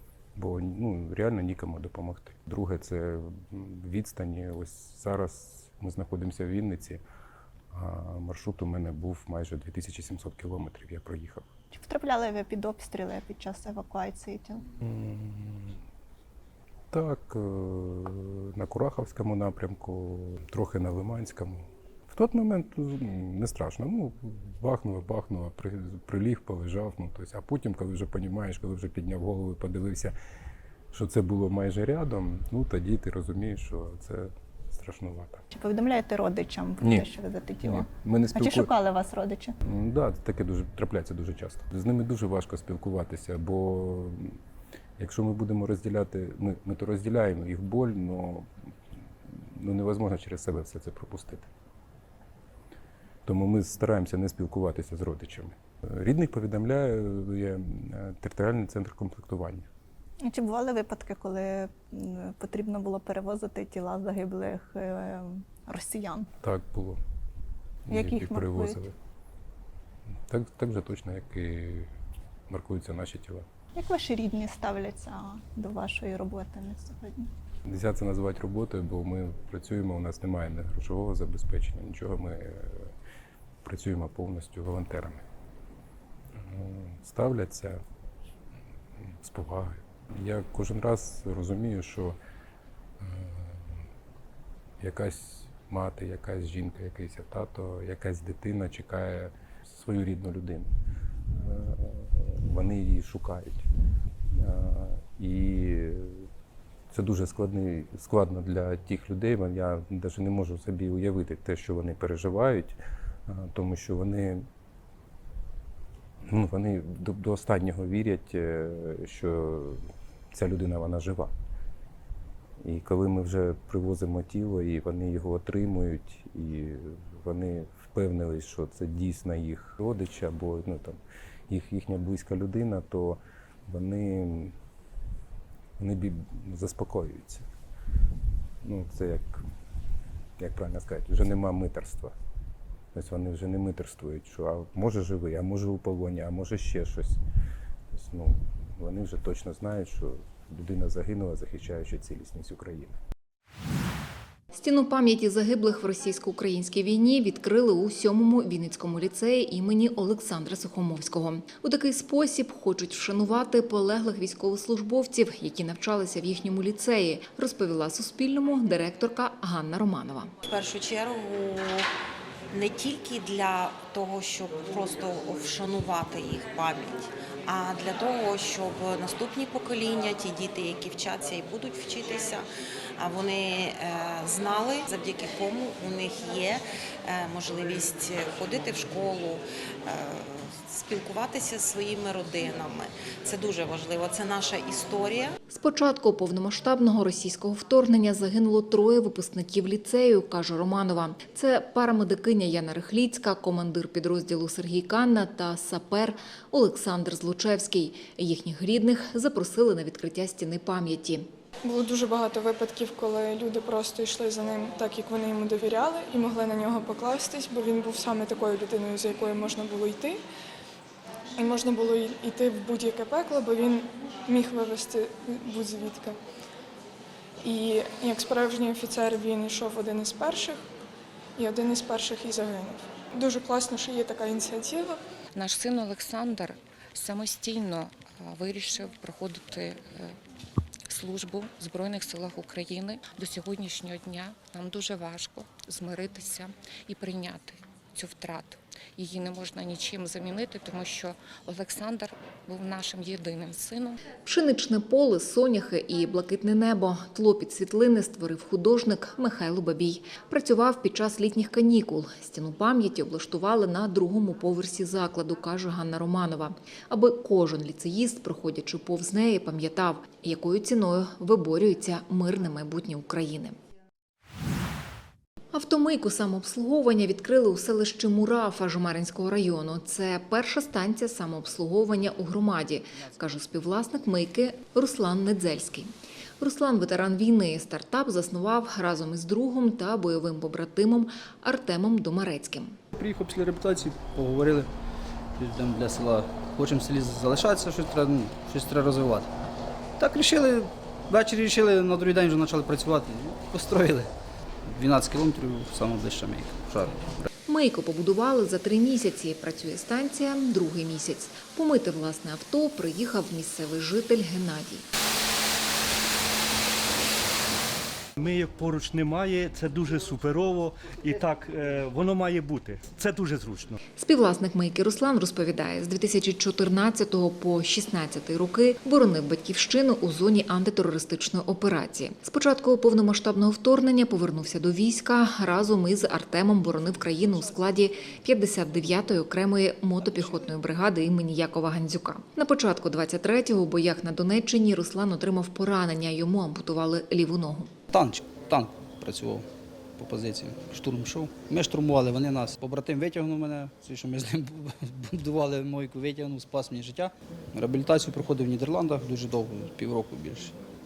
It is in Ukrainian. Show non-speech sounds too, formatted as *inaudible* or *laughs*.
Бо ну, реально нікому допомогти. Друге, це відстані. Ось зараз ми знаходимося в Вінниці, а маршрут у мене був майже 2700 кілометрів. Я проїхав. Чи потрапляли ви під обстріли під час евакуації Так, е, на Кураховському напрямку, трохи на Лиманському. В той момент не страшно. Ну, бахнуло, бахнуло, приліг, полежав. Ну, тобто, а потім, коли вже розумієш, коли вже підняв голову і подивився, що це було майже рядом, ну тоді ти розумієш, що це страшнувато. Чи повідомляєте родичам про Ні. те, що тіло? Ні, Ми не А чи шукали вас родичі? Так, да, таке дуже трапляється дуже часто. З ними дуже важко спілкуватися, бо якщо ми будемо розділяти, ми, ми то розділяємо їх боль, але ну, невозможно через себе все це пропустити. Тому ми стараємося не спілкуватися з родичами. Рідних повідомляє е, територіальний центр комплектування. Чи бували випадки, коли потрібно було перевозити тіла загиблих е, росіян? Так було. Як їх перевозили. Так, так же точно, як і маркуються наші тіла. Як ваші рідні ставляться до вашої роботи на сьогодні? Нельзя це називати роботою, бо ми працюємо, у нас немає ні грошового забезпечення, нічого. Ми е, працюємо повністю волонтерами. Ставляться з повагою. Я кожен раз розумію, що е, якась мати, якась жінка, якийсь тато, якась дитина чекає свою рідну людину. Е, Вони її шукають. Е, І це дуже складний, складно для тих людей. Я навіть не можу собі уявити те, що вони переживають, тому що вони, ну, вони до, останнього вірять, що ця людина вона жива. І коли ми вже привозимо тіло, і вони його отримують, і вони впевнились, що це дійсно їх родич або ну, там, їх, їхня близька людина, то вони, вони заспокоюються. Ну, це як, як правильно сказати, вже нема митерства. Тобто вони вже не митерствують, що а може живий, а може у полоні, а може ще щось. Тобто, ну, вони вже точно знають, що людина загинула, захищаючи цілісність України. Стіну пам'яті загиблих в російсько-українській війні відкрили у сьомому Вінницькому ліцеї імені Олександра Сухомовського. У такий спосіб хочуть вшанувати полеглих військовослужбовців, які навчалися в їхньому ліцеї, розповіла Суспільному директорка Ганна Романова. В першу чергу не тільки для того, щоб просто вшанувати їх пам'ять, а для того, щоб наступні покоління, ті діти, які вчаться і будуть вчитися, вони е, знали, завдяки кому у них є е, можливість ходити в школу, е, спілкуватися зі своїми родинами. Це дуже важливо. Це наша історія. З початку повномасштабного російського вторгнення загинуло троє випускників ліцею, каже Романова. Це парамедикиня Яна Рихліцька, командир підрозділу Сергій Канна та сапер Олександр Злучевський. Їхніх рідних запросили на відкриття стіни пам'яті. Було дуже багато випадків, коли люди просто йшли за ним так, як вони йому довіряли, і могли на нього покластись, бо він був саме такою людиною, за якою можна було йти. І можна було йти в будь-яке пекло, бо він міг вивести будь-звідки. І як справжній офіцер він йшов один із перших, і один із перших і загинув. Дуже класно, що є така ініціатива. Наш син Олександр самостійно вирішив проходити е, службу в Збройних силах України. До сьогоднішнього дня нам дуже важко змиритися і прийняти цю втрату. Її не можна нічим замінити, тому що Олександр був нашим єдиним сином. Пшеничне поле, соняхи і блакитне небо. Тло під світлини створив художник Михайло Бабій. Працював під час літніх канікул. Стіну пам'яті облаштували на другому поверсі закладу, каже Ганна Романова, аби кожен ліцеїст, проходячи повз неї, пам'ятав, якою ціною виборюється мирне майбутнє України. Автомийку самообслуговування відкрили у селищі Мурафа Жумеринського району. Це перша станція самообслуговування у громаді, каже співвласник мийки Руслан Недзельський. Руслан, ветеран війни, стартап заснував разом із другом та бойовим побратимом Артемом Домарецьким. Приїхав після реабілітації, поговорили йдемо для села. Хочемо в селі залишатися, щось треба, ну, щось треба розвивати. Так рішили, ввечері рішили, на другий день вже почали працювати. Построїли. 12 кілометрів, саме ближче мейка. Мейко побудували за три місяці. Працює станція другий місяць. Помити власне авто приїхав місцевий житель Геннадій. Мийок поруч немає, це дуже суперово, і так е, воно має бути. Це дуже зручно. Співвласник мийки Руслан розповідає, з 2014 по 16 роки боронив батьківщину у зоні антитерористичної операції. З початку повномасштабного вторгнення повернувся до війська. Разом із Артемом боронив країну у складі 59-ї окремої мотопіхотної бригади імені Якова Гандзюка. На початку 23-го у боях на Донеччині Руслан отримав поранення. Йому ампутували ліву ногу. Танчик, танк працював по позиціям. Штурм йшов. Ми штурмували, вони нас. Побратим витягнув мене, що ми з ним *laughs* будували мойку, витягнув, спас мені життя. Реабілітацію проходив в Нідерландах дуже довго, півроку більше.